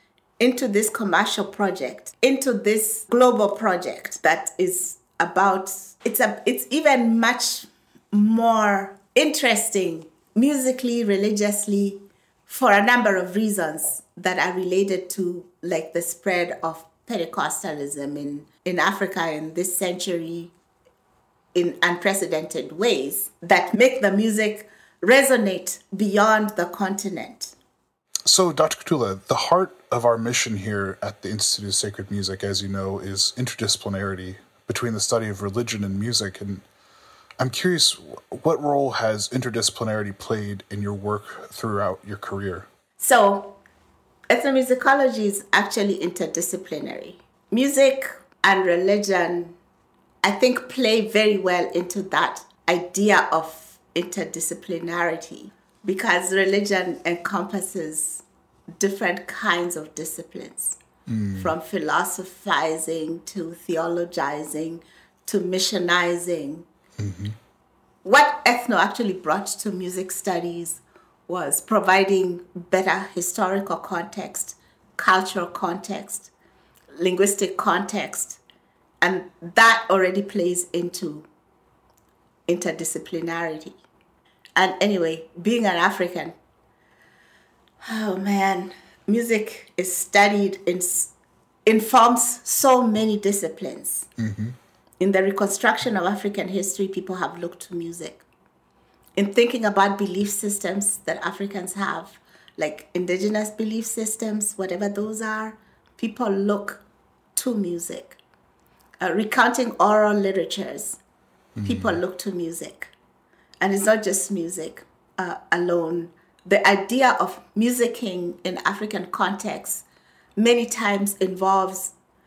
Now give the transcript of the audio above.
into this commercial project, into this global project that is about it's a it's even much more interesting musically, religiously, for a number of reasons that are related to like the spread of Pentecostalism in, in Africa in this century in unprecedented ways that make the music resonate beyond the continent. So, Dr. Kidula, the heart of our mission here at the Institute of Sacred Music, as you know, is interdisciplinarity between the study of religion and music. And I'm curious, what role has interdisciplinarity played in your work throughout your career? So, ethnomusicology is actually interdisciplinary. Music and religion, I think, play very well into that idea of interdisciplinarity because religion encompasses different kinds of disciplines mm. from philosophizing to theologizing to missionizing Mm-hmm. What ethno actually brought to music studies was providing better historical context, cultural context, linguistic context, and that already plays into interdisciplinarity. And anyway, being an African, oh man, music is studied in informs so many disciplines. Mm-hmm. In the reconstruction of African history, people have looked to music. In thinking about belief systems that Africans have, like indigenous belief systems, whatever those are, people look to music. Uh, recounting oral literatures, mm-hmm. people look to music. And it's not just music uh, alone. The idea of musicking in African context many times involves